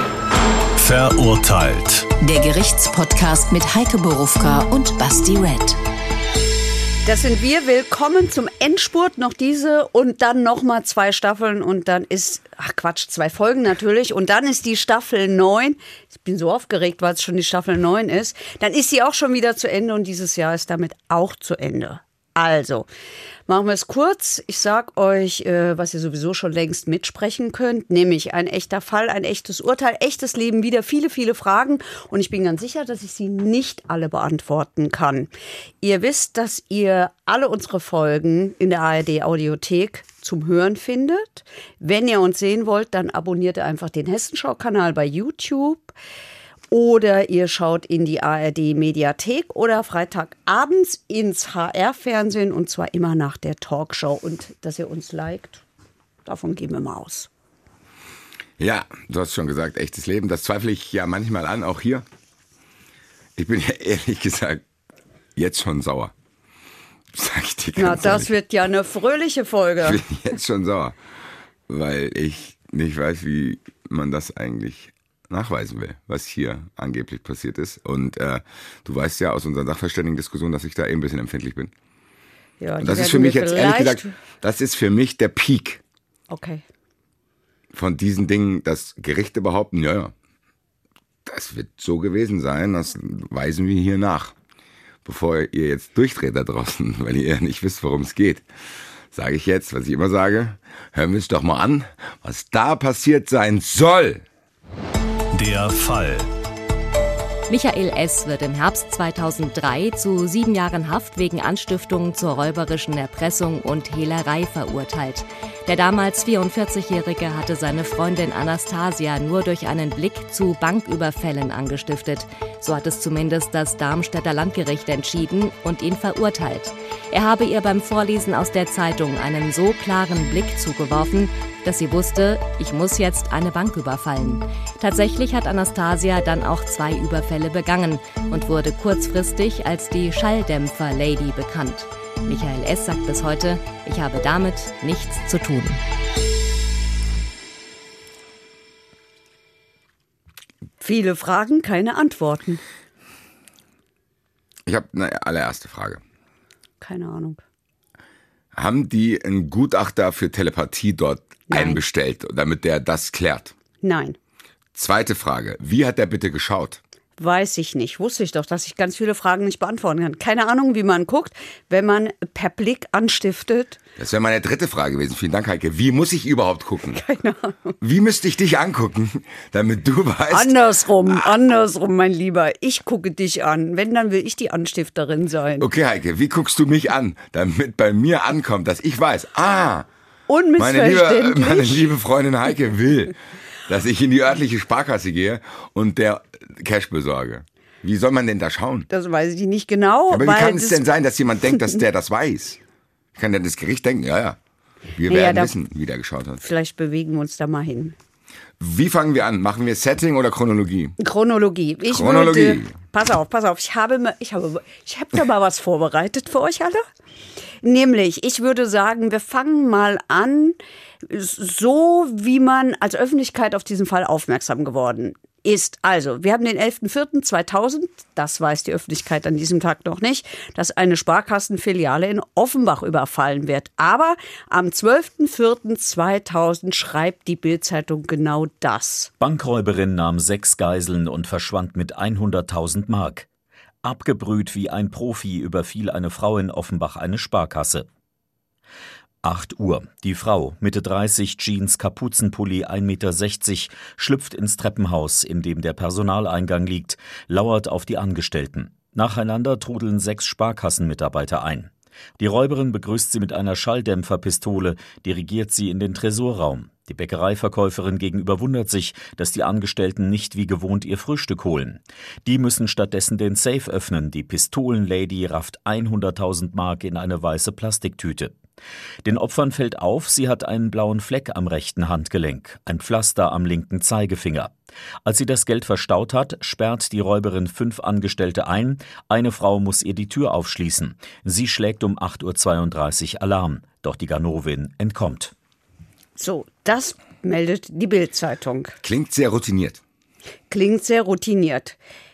Verurteilt. Der Gerichtspodcast mit Heike Borufka und Basti Red. Das sind wir. Willkommen zum Endspurt. Noch diese und dann nochmal zwei Staffeln und dann ist, ach Quatsch, zwei Folgen natürlich. Und dann ist die Staffel 9. Ich bin so aufgeregt, weil es schon die Staffel 9 ist. Dann ist sie auch schon wieder zu Ende und dieses Jahr ist damit auch zu Ende. Also, machen wir es kurz. Ich sag euch, äh, was ihr sowieso schon längst mitsprechen könnt, nämlich ein echter Fall, ein echtes Urteil, echtes Leben, wieder viele, viele Fragen. Und ich bin ganz sicher, dass ich sie nicht alle beantworten kann. Ihr wisst, dass ihr alle unsere Folgen in der ARD Audiothek zum Hören findet. Wenn ihr uns sehen wollt, dann abonniert einfach den Hessenschau-Kanal bei YouTube. Oder ihr schaut in die ARD Mediathek oder Freitagabends ins HR-Fernsehen und zwar immer nach der Talkshow. Und dass ihr uns liked, davon gehen wir mal aus. Ja, du hast schon gesagt, echtes Leben. Das zweifle ich ja manchmal an, auch hier. Ich bin ja ehrlich gesagt jetzt schon sauer. Sag ich dir Na, ganz das ehrlich. wird ja eine fröhliche Folge. Ich bin jetzt schon sauer, weil ich nicht weiß, wie man das eigentlich nachweisen will, was hier angeblich passiert ist. Und äh, du weißt ja aus unseren Sachverständigen-Diskussionen, dass ich da eben ein bisschen empfindlich bin. Ja, Und das ist für mich jetzt ehrlich gesagt, das ist für mich der Peak Okay. von diesen Dingen, dass Gerichte behaupten, ja, ja, das wird so gewesen sein, das weisen wir hier nach. Bevor ihr jetzt durchdreht da draußen, weil ihr nicht wisst, worum es geht, sage ich jetzt, was ich immer sage, hören wir es doch mal an, was da passiert sein soll. Der Fall. Michael S. wird im Herbst 2003 zu sieben Jahren Haft wegen Anstiftung zur räuberischen Erpressung und Hehlerei verurteilt. Der damals 44-Jährige hatte seine Freundin Anastasia nur durch einen Blick zu Banküberfällen angestiftet. So hat es zumindest das Darmstädter Landgericht entschieden und ihn verurteilt. Er habe ihr beim Vorlesen aus der Zeitung einen so klaren Blick zugeworfen, dass sie wusste, ich muss jetzt eine Bank überfallen. Tatsächlich hat Anastasia dann auch zwei Überfälle begangen und wurde kurzfristig als die Schalldämpfer-Lady bekannt. Michael S. sagt bis heute, ich habe damit nichts zu tun. Viele Fragen, keine Antworten. Ich habe eine allererste Frage. Keine Ahnung. Haben die einen Gutachter für Telepathie dort Nein. einbestellt, damit der das klärt? Nein. Zweite Frage, wie hat der bitte geschaut? Weiß ich nicht. Wusste ich doch, dass ich ganz viele Fragen nicht beantworten kann. Keine Ahnung, wie man guckt, wenn man per Blick anstiftet. Das wäre meine dritte Frage gewesen. Vielen Dank, Heike. Wie muss ich überhaupt gucken? Keine Ahnung. Wie müsste ich dich angucken, damit du weißt? Andersrum, andersrum, mein Lieber. Ich gucke dich an. Wenn, dann will ich die Anstifterin sein. Okay, Heike, wie guckst du mich an, damit bei mir ankommt, dass ich weiß, ah, meine liebe, Unmissverständlich. meine liebe Freundin Heike will, dass ich in die örtliche Sparkasse gehe und der Cash besorge. Wie soll man denn da schauen? Das weiß ich nicht genau. Aber wie kann es denn sein, dass jemand denkt, dass der das weiß? Kann denn das Gericht denken, ja, ja. Wir Ja, werden wissen, wie der geschaut hat. Vielleicht bewegen wir uns da mal hin. Wie fangen wir an? Machen wir Setting oder Chronologie? Chronologie. Ich Chronologie. Würde, pass auf, pass auf. Ich habe, ich habe, ich habe da mal was vorbereitet für euch alle. Nämlich, ich würde sagen, wir fangen mal an, so wie man als Öffentlichkeit auf diesen Fall aufmerksam geworden ist. Also, wir haben den 11.04.2000, das weiß die Öffentlichkeit an diesem Tag noch nicht, dass eine Sparkassenfiliale in Offenbach überfallen wird. Aber am 12.04.2000 schreibt die Bildzeitung genau das. Bankräuberin nahm sechs Geiseln und verschwand mit 100.000 Mark. Abgebrüht wie ein Profi überfiel eine Frau in Offenbach eine Sparkasse. 8 Uhr. Die Frau, Mitte 30, Jeans, Kapuzenpulli, 1,60 Meter, schlüpft ins Treppenhaus, in dem der Personaleingang liegt, lauert auf die Angestellten. Nacheinander trudeln sechs Sparkassenmitarbeiter ein. Die Räuberin begrüßt sie mit einer Schalldämpferpistole, dirigiert sie in den Tresorraum. Die Bäckereiverkäuferin gegenüber wundert sich, dass die Angestellten nicht wie gewohnt ihr Frühstück holen. Die müssen stattdessen den Safe öffnen. Die Pistolenlady rafft 100.000 Mark in eine weiße Plastiktüte. Den Opfern fällt auf, sie hat einen blauen Fleck am rechten Handgelenk, ein Pflaster am linken Zeigefinger. Als sie das Geld verstaut hat, sperrt die Räuberin fünf Angestellte ein. Eine Frau muss ihr die Tür aufschließen. Sie schlägt um 8.32 Uhr Alarm. Doch die Ganovin entkommt. So, das meldet die Bild-Zeitung. Klingt sehr routiniert. Klingt sehr routiniert.